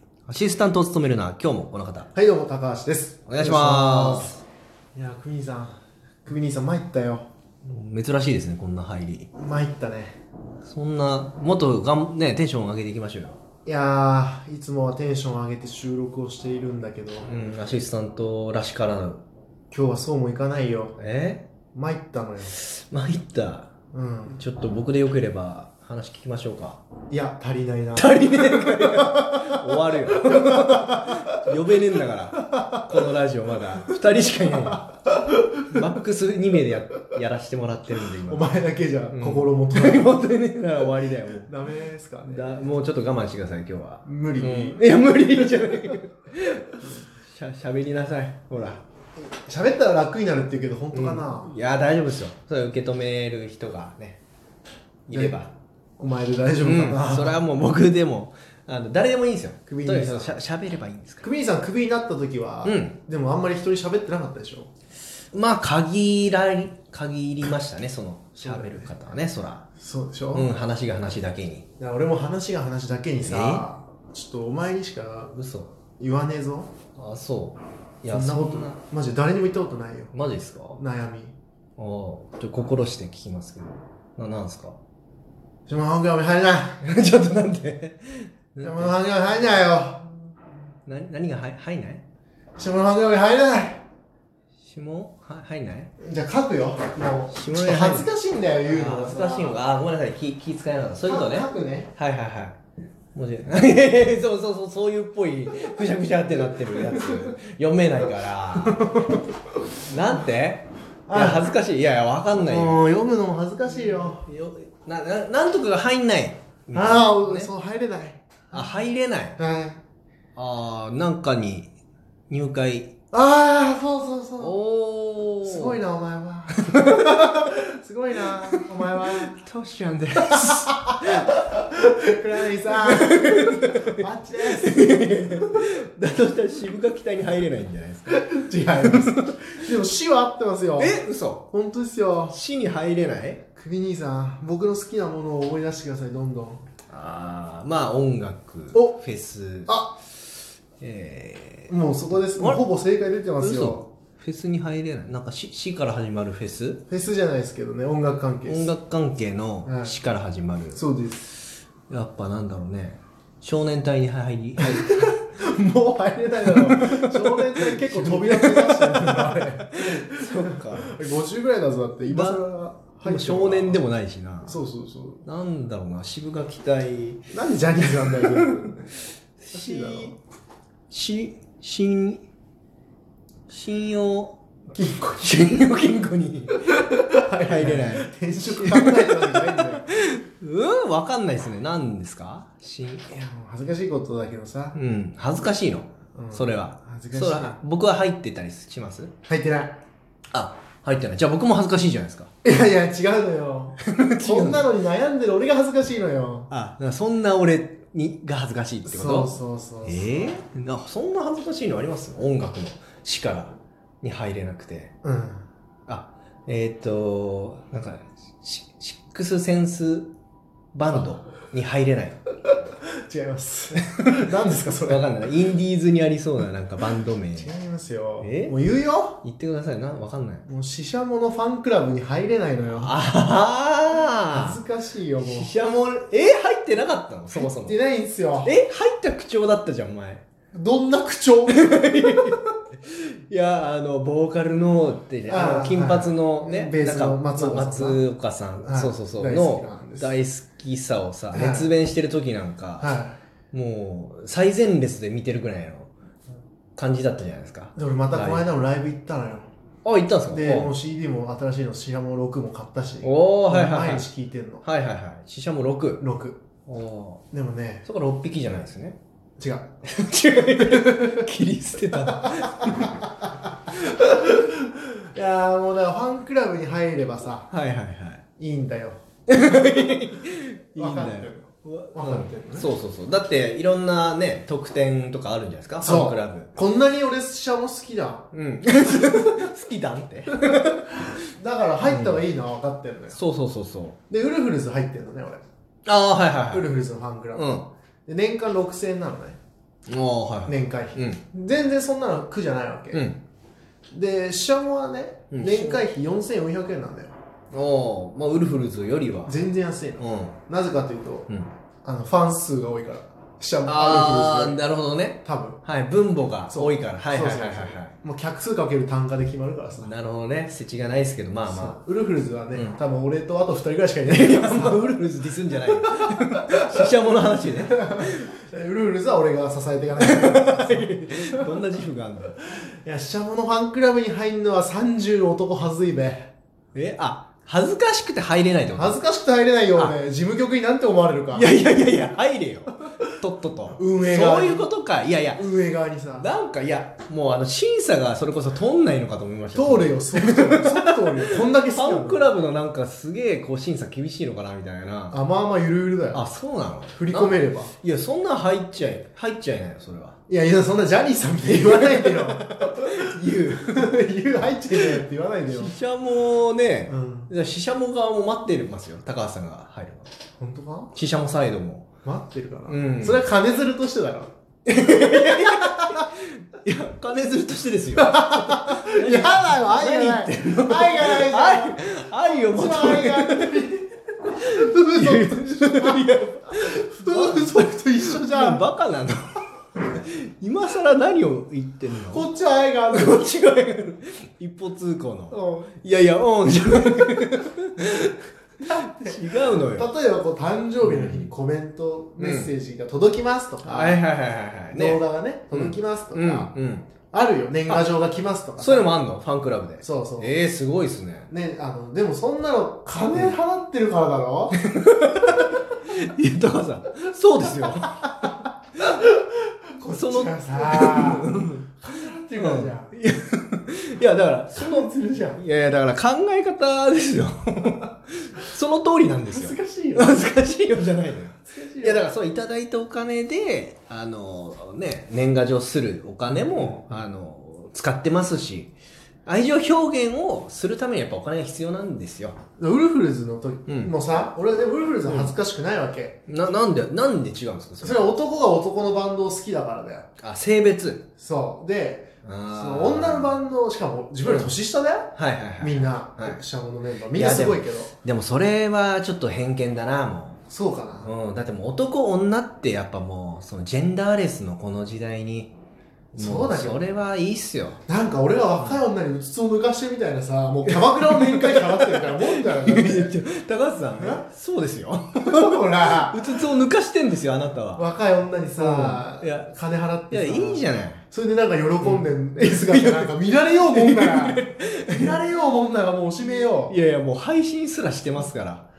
アシスタントを務めるのは今日もこの方。はいどうも高橋ですお願いしますお願いしますいやクミニさんクミニさん参ったよ珍しいですね、こんな入り。参ったねそんな、もっとがん、ね、テンションを上げていきましょうよ。いやーいつもはテンション上げて収録をしているんだけど今うん、アシスタントらしからぬ。日はそうもいかないよえ参ったのよ参った。うんちょっと僕でよければ話聞きましょうか。いや足りな いな足りねえからよ終わるよ呼べねえんだからこのラジオまだ2人しかいないマックス2名でややらしてもらってるんで今お前だけじゃん心もとない、 本当にねえなら終わりだよもダメですかうねだもうちょっと我慢してください今日は、無理、うんいや無理じゃないしゃしゃべりなさいほら喋ったら楽になるって言うけど本当かな、いや大丈夫ですよそれ受け止める人がねいれば、お前で大丈夫うかんな、それはもう僕でもあの誰でもいいんですよと首ににかくそのしゃしゃべればいいんですからクミニさんクビになった時は、うんでもあんまり一人喋ってなかったでしょまあ限らり限りましたねその喋る方はねそらそうでしょ、うん話が話だけにいや俺も話が話だけにさちょっとお前にしか嘘言わねえぞあそういそんなことマジで誰にも言ったことないよマジですかあ悩あみちょっと心して聞きますけどななんすか 「下半分入れないちょっとなんで下半分入れないよな何がは入んない下半分入れない指紋は入んない」じゃあ書くよもうち下ょに入るっと恥ずかしいんだよ言うのが恥ずかしいのかあごめんなさい気気使いながらそういうことね書はくねいはいはいもうじ そうそうそうそういうっぽいぐしゃぐしゃってなってるやつ読めないからなんていやあ恥ずかしいいやいやわかんないよもう読むのも恥ずかしいよよなななんとかが入んないああ、ねそう入れないあ入れないはいあーなんかに入会ああそうそうそおうおすごいなお前は すごいなお前はトシアンです黒柳さんマッチです だとしたら渋が北に入れないんじゃないですか違いますでも死は合ってますよえ嘘本当ですよ死に入れないクビ兄さん僕の好きなものを思い出してくださいどんどんああまあ音楽おフェスあえもうそこですあれほぼ正解出てー、ますよ嘘フェスに入れないなんか死死から始まるフェスフェスじゃないですけどね音楽関係です音楽関係の死から始まる、そうですやっぱなんだろうね少年隊に入り入り もう入れないだろう少年って結構飛び出してましたよねあれそっか。 50ぐらいだぞだって今更入って少年でももないしな。そうそうそうなんだろうな、渋が期待。なんでジャニーズなんだよしいしだろ、し、信、信用、金庫信用金庫に入れない。転職考えたわけじゃないんだようん、わかんないですね。何ですか信、いやもう恥ずかしいことだけどさうん、恥ずかしいの。うんそれは。恥ずかしいそれは僕は入ってたりします入ってないあ、入ってない。じゃあ僕も恥ずかしいじゃないですか。いやいや違う のよこんなのに悩んでる俺が恥ずかしいのよあ、だからそんな俺にが恥ずかしいってことそうそうそうえー、なそんな恥ずかしいのあります音楽の死からに入れなくてうんあえっ、となんかシシックスセンスバンドに入れない違います 何ですかそれわかんないインディーズにありそうななんかバンド名違いますよえもう言うよ言ってくださいなわかんないもう死者ものファンクラブに入れないのよ恥あずかしいよあもう死者もえ入ってなかったのそもそ入もっえてないんすよ入った口調だったじゃんお前どんな口調いやあのボーカルのってねああのー金髪のね、はいベースのなんか松岡さん松岡さん、はいそうそうそう大好きのなんです大好きさをさ、はい熱弁してる時なんか、はもう最前列で見てるぐらいの感じだったじゃないですかいで俺またこの間のライブ行ったのよ、あ行ったんですかでもう CD も新しいの死者もの6も買ったしおおーはいはいはい毎日聴いてんのはいはいはい死者も6 6おおでもねーそこから6匹じゃないですね 違う違う切り捨てたいやーもうだからファンクラブに入ればさはいはいはいいいんだよいいんだよ分かってる分かってるね、そうそうそう。だって、いろんなね、特典とかあるんじゃないですかそうファンクラブ。こんなに俺シャも好きだうん。 好きだって。だから入った方がいいのは分かってるのよ、そうそうそうそう。でウルフルズ入ってるのねああ、はいは俺ウルフルズのファンクラブ、うん。で年間6000円なのねああ、はいはい。年会費、うん。全然そんなの苦じゃないわけ、うん。でシャモはねうん年会費4400円なんだよおーまあ、ウルフルズよりは。全然安いの、うん。なぜかというとうん。あのファン数が多いからシャモあウルあ、フルズよなるほどねり。多分はい、分母が多いから。はいはいはいはいそうそうはそうもう客数かける単価で決まるからさい。なるほどね。世知がないですけど、まあまそうウルフルズはね、うん多分俺とあと2人ぐらいしかいないから あ。まあ、ウルフルズディスんじゃないよ。 死者もの話ね。ウルフルズは俺が支えていかないといけないどんな自負があるのいやシャモのファンクラブに入るのは30男はずいべえ、あ、恥ずかしくて入れないってこと恥ずかしくて入れないよね事務局になんて思われるかいやいやいやいや、入れよ。とっとと。運営がそういうことか。いやいや、運営側にさなんかいや、もうあの、審査がそれこそ通んないのかと思いました。通るよソフト通るよこんだけ好きファンクララブのなんかすげえこう審査厳しいのかなみたいな。あまあまあゆるゆるだよあ、そうなの振り込める。ればいや、そんなん入っちゃい、入っちゃいないよ、それは。いやいやそんなジャニーさんみたいに言わないでよ言う。言う入っちゃいけないって言わないでよ死者もねう、んじゃあ死者も側も待ってますよ、高橋さんが入るの。本当か死者もサイドも。待ってるかな、うんそれは金づるとしてだからいや、金づるとしてですよ。やだよ、愛がない。愛がないじゃん。 愛を一求番め愛がない。風俗と一緒風俗と一緒じゃん。バカなの今さら何を言ってんのこっちは愛がある。こっちが一歩通行のういやいやうんじゃない違うのよん例えばこう誕生日の日にコメント、メッセージが届きますとか、はいはいはいはいはい動ね画がね、届きますとうんうか、んあるよ、年賀状が来ますとか。そういうのもあんのファンクラブでそうそう。えー、すごいっすねね、あの、でもそんなの金払ってるからだろいや高橋さんそうですよこっちそのがさ、金払ってるからじゃん。いやだからそ金ずるじゃん。いやいやだから考え方です よその通りなんです恥ずよかしいよ。恥恥ずかしいよじゃないのよずかしいよいやだからそういただいたお金であのね年賀状するお金も、あの使ってますし愛情表現をするためにやっぱお金が必要なんですよウルフルズの時うんもさ、俺でもウルフルズは恥ずかしくないわけ、ななんでなんで違うんですかそれそれは男が男のバンドを好きだからだよあ性別そうでそその女のバンドしかも自分より年下だよ、はいはいはいみんな、はいシャモのメンバーみんなすごいけどでもそれはちょっと偏見だなもそうかな、う、うん、だってもう男女ってやっぱもうそのジェンダーレスのこの時代にもそうだけどそれはいいっす よなんか俺が若い女にうつつを抜かしてみたいなさもうキャバクラの年会払ってるからもんだよ高橋さんそうですよほ らうつつを抜かしてんですよあなたは若い女にさ、うんいや金払っいてやさいいじゃないそれでなんか喜んでんの姿なんか見られようもんな ら見られようもんならもうおしめよういやいや、もう配信すらしてますから。